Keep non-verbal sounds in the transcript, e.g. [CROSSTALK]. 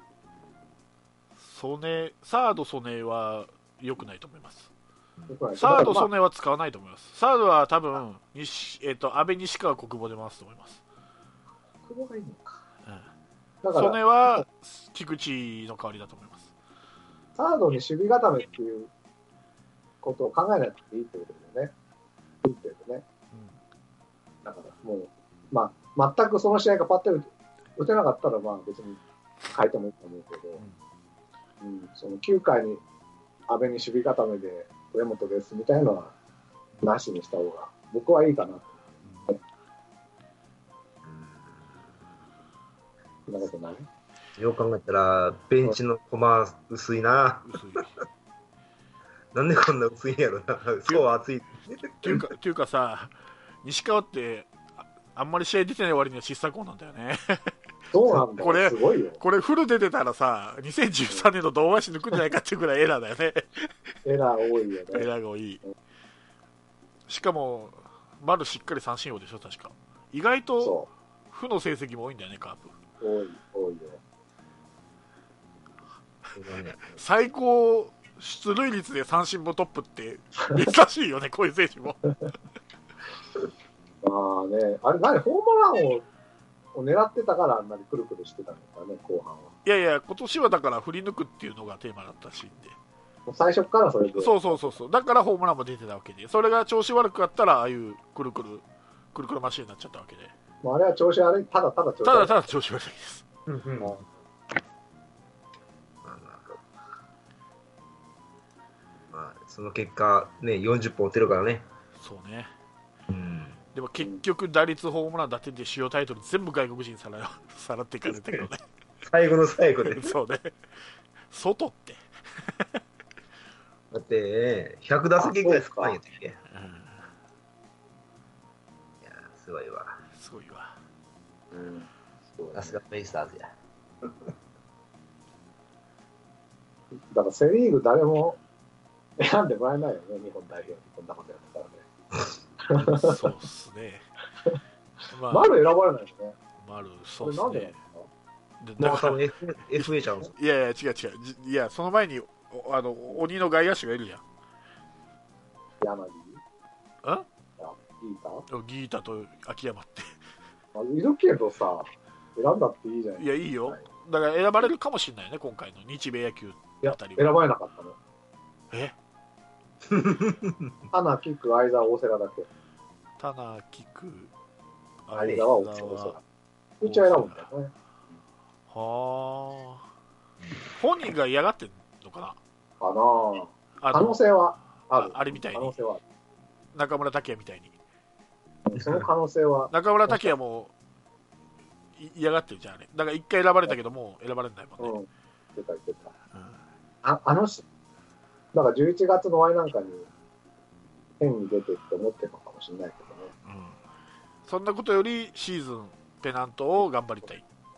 ソネサードソネは良くないと思いますよくないサードソまネは使わないと思いますサードは多分西、えっと安倍西川国母で回すと思いますあ久保がいいのか。だかソら、ネは菊池の代わりだと思いますサードに守備固めっていうことを考えなくていいってことだよね。いいってことね。だから、もう、まあ、全くその試合がパッと打て打てなかったら、まあ別に変えてもいいと思うけど、うん、その9回に安倍に守備固めで上本ですみたいなのは、なしにした方が、僕はいいかな。そんなことないよう考えたら、ベンチのコマ薄いな。うん薄いなんでこんな薄いんやろ [LAUGHS] な。そう厚い。[LAUGHS] ていうかていうかさ西川ってああんまり試合出てない割には失策王なんだよねそうなんだよこれすごいよ。これフルで出てたらさ2013年の同和誌抜くんじゃないかっていうくらいエラーだよねエラー多いよエね。ラーが多いしかも丸しっかり三振王でしょ確か意外とそ負の成績も多いんだよねカープう。多い、多いよ。最高出塁率で三振もトップって珍しいよねこういう選手もまあね、あれ、何、ホームランをを狙ってたから、あんなにくるくるしてたんだね、後半は。いやいや今年はだから振り抜くっていうのがテーマだったしんでもう最初からそれで。そうそうそうそうだからホームランも出てたわけでそれが調子悪くあったらああいうくるくるくるくるマシンになっちゃったわけでもうあれは調子悪い、ただただ調子た悪だい。ただ調子悪いですもまあ、その結果、ね、40本打てるからね。そうねうん。でも結局打率ホームラン打点で主要タイトル全部外国人にさら [LAUGHS] さらっていかれたけどね最後の最後で。そうね外ってだって、100打席ぐらい少ないんやったっけいやうんー、すごいわ。すごいわううんそうださねすがベイスターズや。だからセ・リーグ誰も選んでもらえないよね、日本代表にこんなことやってたらね。そうっすねまあ丸選ばれないよね。丸そこうれでなすんでなんねですかでだかもう多ら分 F- FA ちゃうんですよ。 [LAUGHS] いやいや違う違うじいやその前におあの鬼の外野手がいるじゃん柳あいいかギータと秋山ってあいるけどさ、選んだっていいじゃないいやいいよだから選ばれるかもしれないよね今回の日米野球いやあたりは選ばれなかったの。え [LAUGHS] 花、キック、相沢、大瀬良だけ。田中菊相沢、相沢大瀬良。はうちは選ぶんだよね。あ本人が嫌がってんのかなかなああ可能の性はある。ああれみたいに可能性はあ中村拓也みたいに、る。その可能性は中村拓也もい嫌がってるじゃんあれだから一回選ばれたけどもう選ばれないもんうね、ん、出た出た。うんああのし、だから11月の終わりなんかに、変に出てって思ってるのかもしれないけどね。うんそんなことよりシーズンペナントを頑張りたい